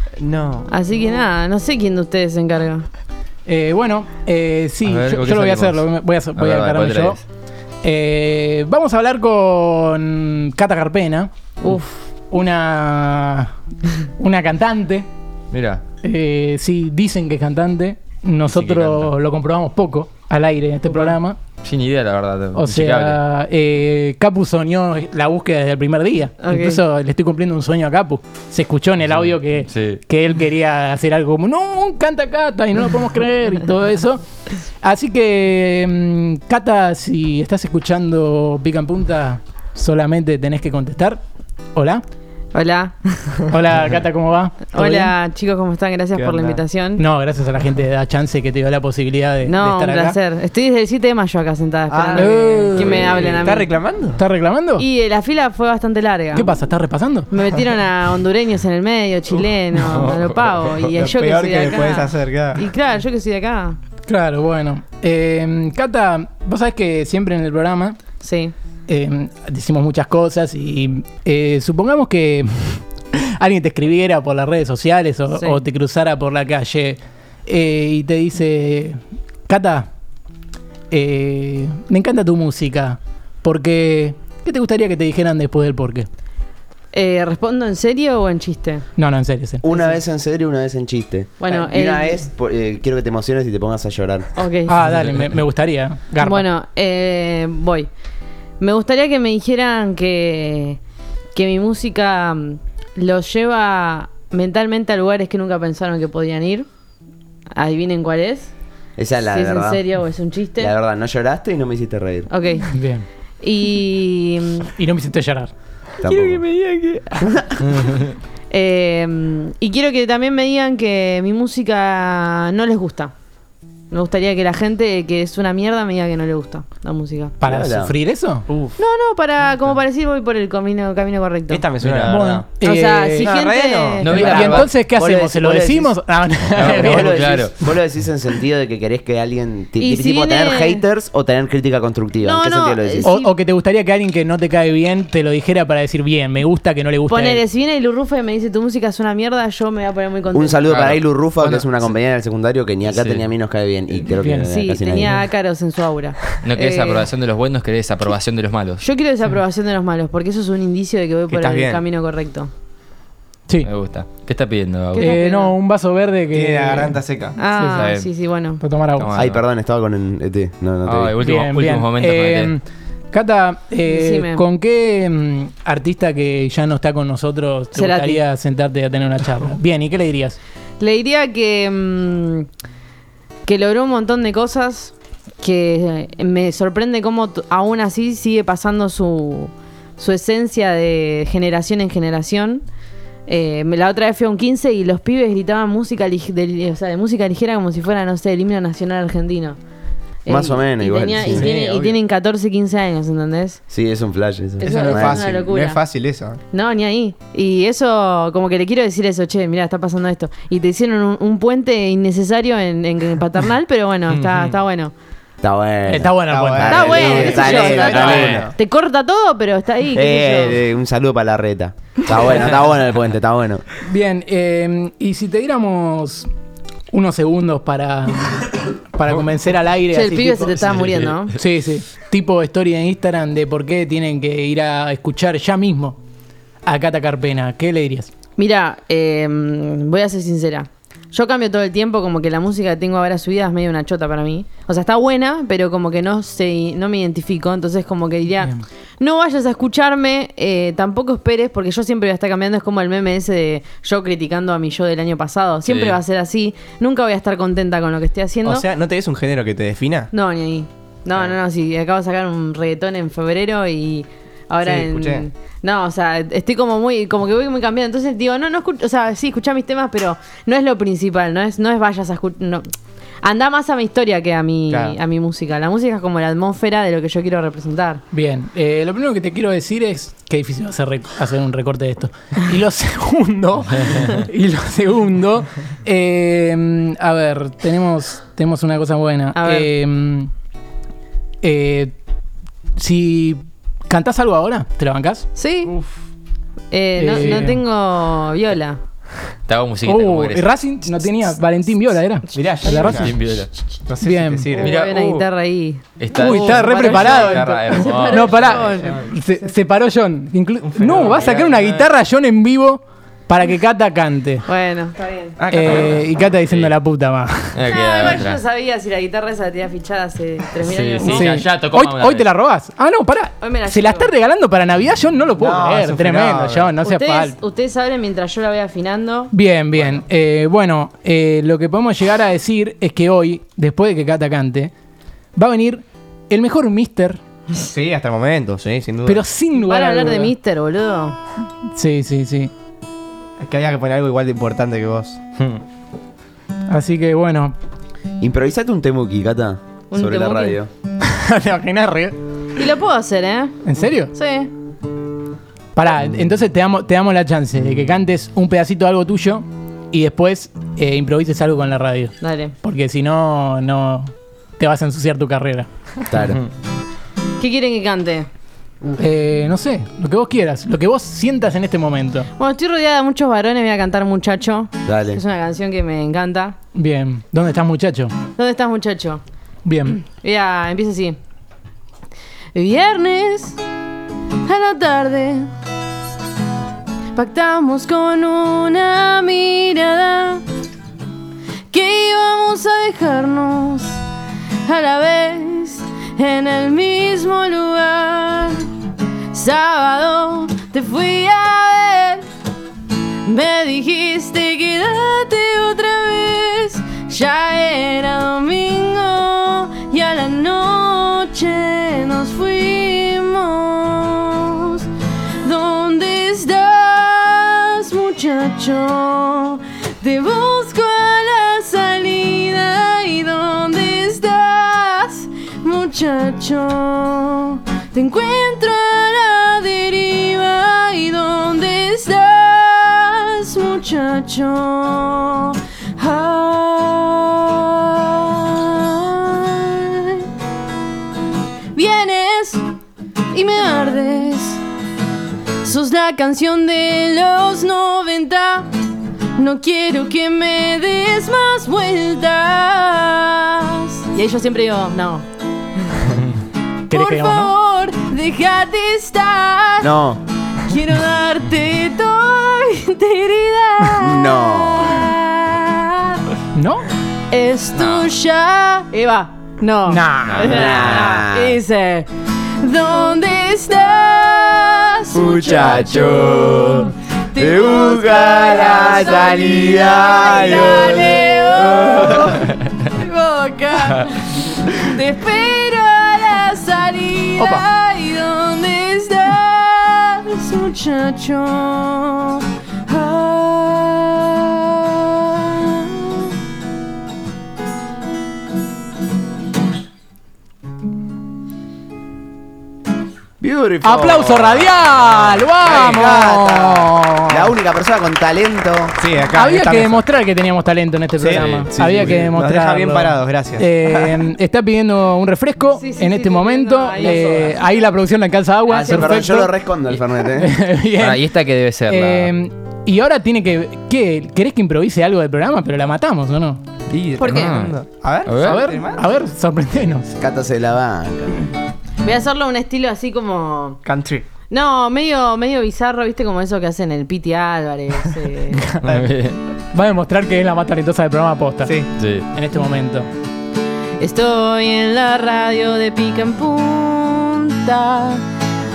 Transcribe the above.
No. Así que nada, no sé quién de ustedes se encarga. Eh, bueno, eh, sí, A ver, yo, ¿con yo qué lo voy a hacer, salimos? lo voy a, hacer- voy a, A ver, encargarme dale, yo. ¿cuál Eh, vamos a hablar con Cata Carpena, Uf, una, una cantante. Mira. Eh, sí, dicen que es cantante. Nosotros canta. lo comprobamos poco al aire en este programa. Sin idea, la verdad. O impecable. sea, eh, Capu soñó la búsqueda desde el primer día. Ok. Incluso le estoy cumpliendo un sueño a Capu. Se escuchó en el audio que, sí. que él quería hacer algo como, no, canta Cata y no lo podemos creer y todo eso. Así que, mm, Cata, si estás escuchando Pica en Punta, solamente tenés que contestar. Hola. hola. Hola, Cata, ¿cómo va? ¿Todo hola chicos, ¿cómo están? Gracias ¿Qué por la onda? bien? invitación. No, gracias a la gente de Da Chance que te dio la posibilidad de, de No, un estar acá. placer. Estoy desde el 7 de mayo acá sentada esperando eh, que, que me hablen a mí. ¿Está reclamando? ¿Estás reclamando? Y eh, la fila fue bastante larga. ¿Qué pasa? ¿Estás repasando? Me metieron a hondureños en el medio, chilenos, a lo pavo. Y Lo yo que peor soy que de le acá. puedes hacer, claro. Y claro, yo que soy de acá. Claro, bueno. Eh, Cata, vos sabés que siempre en el programa Sí. eh, decimos muchas cosas y eh, supongamos que alguien te escribiera por las redes sociales o, Sí. o te cruzara por la calle eh, y te dice, Cata, eh, me encanta tu música, porque ¿qué te gustaría que te dijeran después del por qué? Eh, ¿Respondo en serio o en chiste? No, no, en serio. en serio. Una vez en serio y una vez en chiste. Bueno, Y una el- vez, por- eh, quiero que te emociones y te pongas a llorar. Ok. Ah, dale, me, me gustaría. Garpa. Bueno, eh, voy. Me gustaría que me dijeran que, que mi música mm, los lleva mentalmente a lugares que nunca pensaron que podían ir. Adivinen cuál es. Esa es la si es verdad. en serio Ah, o es un chiste. La verdad, no lloraste y no me hiciste reír. Ok. Bien. Y mm, Y no me hiciste llorar. Tampoco. Eh, y quiero que también me digan que mi música no les gusta. Me gustaría que la gente que es una mierda me diga que no le gusta la música. ¿Para Claro. sufrir eso? Uf. No, no, para como para decir voy por el camino, camino correcto. Esta me Mira, suena. bueno. Bueno. o sea, Eh, si no, gente... re No, no. y, mira, y entonces, ¿qué vos lo hacemos? decís, ¿Se lo vos lo decimos? Ah, no. Claro, Vos lo, Claro. decís, vos lo decís en sentido de que querés que alguien ti- Y tipo si viene- tener haters o tener crítica constructiva. No, ¿En qué no, sentido lo decís? eh, O, Sí. o que te gustaría que alguien que no te cae bien te lo dijera para decir bien, me gusta que no le gusta. Ponele, si viene el Urrufe y me dice tu música es una mierda, yo me voy a poner muy contento. Un saludo Claro. para Ailu Rufa, Bueno, que es una compañera del secundario que ni acá Sí. tenía a mí nos cae bien. Y creo que Bien. no le Sí, casi tenía nadie. ácaros en su aura. No querés Eh, aprobación de los buenos, querés aprobación de los malos. Yo quiero desaprobación de los malos, porque eso es un indicio de que voy por estás el bien. camino correcto. Sí. Me gusta. ¿Qué está pidiendo? Agus? ¿Qué? Eh, no, un vaso verde que. Tiene la garganta seca. Ah, está bien. sí, sí, bueno. Para tomar agua. Toma. Ay, Bueno. perdón, estaba con el ET. No, no te Ay, vi. último- Bien, últimos bien. momentos con Eh, el Cata, eh, Decime. ¿con qué mm, artista que ya no está con nosotros te Cerati. gustaría sentarte a tener una charla? Bien, ¿y qué le dirías? Le diría que, mm, que logró un montón de cosas que eh, me sorprende cómo t- aún así sigue pasando su, su esencia de generación en generación. Eh, me- la otra vez fui a un 15 y los pibes gritaban música lig- de, li- o sea, de música ligera como si fuera, no sé, el himno nacional argentino. Eh, Más o menos, y igual, tenía- sí. y, Sí, tiene- y obvio. tienen 14, 15 años, ¿entendés? Sí, es un flash. Eso, Eso Eso no es es una fácil. No locura. es fácil eso. No, ni ahí. Y eso, como que le quiero decir eso, che, mira, está pasando esto. Y te hicieron un, un puente innecesario en, en- en paternal, pero bueno, está, está bueno. Está bueno. Está bueno el Está puente. Está Dale, bueno, dale, qué sé dale, yo, está dale. todo. Te corta todo, pero está ahí. qué sé yo. Eh, eh, un saludo para la reta. Está bueno, está bueno el puente, está bueno. Bien, eh, y si te diéramos unos segundos para, para convencer al aire. Che, el así pibe tipo- se te estaba muriendo, ¿no? Sí, sí. Tipo historia en Instagram de por qué tienen que ir a escuchar ya mismo a Cata Carpena. ¿Qué le dirías? Mira, eh, voy a ser sincera. Yo cambio todo el tiempo, como que la música que tengo ahora subida es medio una chota para mí. O sea, está buena, pero como que no sé, no me identifico. Entonces, como que diría, no vayas a escucharme, eh, tampoco esperes, porque yo siempre voy a estar cambiando. Es como el meme ese de yo criticando a mi yo del año pasado. Siempre Sí. va a ser así. Nunca voy a estar contenta con lo que estoy haciendo. O sea, ¿no te ves un género que te defina? No, ni ahí. No, no, no, sí, acabo de sacar un reggaetón en febrero y ahora Sí, en... escuché. No, o sea, estoy como muy, como que voy muy cambiando. Entonces digo, no, no escucho, o sea, sí, escuchá mis temas, pero no es lo principal, no es, no es vayas a escuchar, no. Anda más a mi historia que a mi, Claro. a mi música. La música es como la atmósfera de lo que yo quiero representar. Bien, eh, lo primero que te quiero decir es que difícil va a ser re- hacer un recorte de esto. Y lo segundo, y lo segundo, eh, a ver, tenemos, tenemos una cosa buena. A ver. Eh, eh, si cantás algo ahora, ¿te la bancás? ¿Sí? Eh, no- Eh. no, tengo viola. Te hago musiquita como Uh, Oh, y eres. Racing no tenía Valentín Viola, ¿era. Mirá, ya La la Rosa. Bien, Viola. No sé Bien. si te sirve. Mirá, Mirá, una uh. guitarra ahí. Está, Uy, está re paró preparado. John. Guitarra, entonces. hermoso. No, pará. Ah, Se, se paró John. Inclu- fenómeno. no, va a sacar una guitarra John en vivo para que Cata cante. Bueno, está bien. Ah, acá Eh, y Cata diciendo Sí. la puta más. No me queda Ah, igual otra. yo sabía si la guitarra esa la tenía fichada hace 3.000 Sí, años. sí. ¿no? ya- ya tocó hoy, más una hoy vez. te la robás. Ah, no, pará. Hoy me la Se la llevo. estás regalando para Navidad, John. No lo puedo No, es creer. un Tremendo, fenómeno. John. No seas ustedes, falso. ustedes hablen mientras yo la voy afinando. Bien, bien. Eh, Bueno, eh, lo que podemos llegar a decir es que hoy, después de que Cata cante, va a venir el mejor Mister, Sí, hasta el momento, sí, sin duda. pero sin lugar Van a hablar duda. de Mister, boludo. Sí, sí, sí. Es que había que poner algo igual de importante que vos. Así que bueno. Improvisate un temuki, Cata. ¿Un sobre la temuki? radio. ¿Te imaginas, re- Y lo puedo hacer, ¿eh? ¿En serio? Sí. Pará, entonces te damos, te damos la chance de que Mm. cantes un pedacito de algo tuyo y después eh, improvises algo con la radio. Dale. Porque si no, no te vas a ensuciar tu carrera. Claro. ¿Qué quieren que cante? Eh, no sé, lo que vos quieras, lo que vos sientas en este momento. Bueno, estoy rodeada de muchos varones, voy a cantar Muchacho. Dale. Es una canción que me encanta. Bien, ¿dónde estás muchacho? ¿Dónde estás, muchacho? Bien. Ya, empieza así. Viernes a la tarde pactamos con una mirada que íbamos a dejarnos a la vez en el mismo lugar. Sábado te fui a ver me dijiste quédate otra vez. Ya era domingo y a la noche nos fuimos. ¿Dónde estás, muchacho? Te busco a la salida y dónde estás, muchacho? Te encuentro a la deriva y dónde estás, muchacho? Ay. Vienes y me ardes. Sos la canción de los 90. No quiero que me des más vueltas. Y ahí yo siempre digo, no. ¿Querés que Por digamos, no? favor, déjate estar. No. Quiero darte toda mi integridad. No. ¿No? Es tuya. Eva, no. Nah. Nah. Dice, ¿dónde estás? Muchacho, te busca la salida. y Dale, oh, boca. Te espero a la salida. ¿Y dónde estás, muchacho? Ah. Beautiful. ¡Aplauso radial! ¡Vamos! La única persona con talento. Sí, acá. Había esta que mesa. demostrar que teníamos talento en este Sí, programa. sí, Había sí, que Eh, sí. Nos demostrar. deja bien parados, gracias. Em, está pidiendo un refresco Sí, sí, en sí, este estoy momento. viendo, ahí Eh, sobra. ahí la producción la alcanza agua. Ah, sí, perdón, perfecto. yo lo rescondo el Fernet, eh. Bien. Pará, ¿y esta que debe ser? la- Eh, y ahora tiene que, ¿qué? ¿Querés que improvise algo del programa? Pero la matamos, ¿o no? Sí, ¿Por qué? Ah, tremendo. A ver, A ver. A ver, a ver, sorprendenos. Cata se la Eh, banca. Voy a hacerlo un estilo así como. Country. No, medio, medio bizarro, viste, como eso que hacen el Piti Álvarez. eh. Va a demostrar que es la más talentosa del programa posta. Sí. sí. En este momento. Eh, Estoy en la radio de pica en punta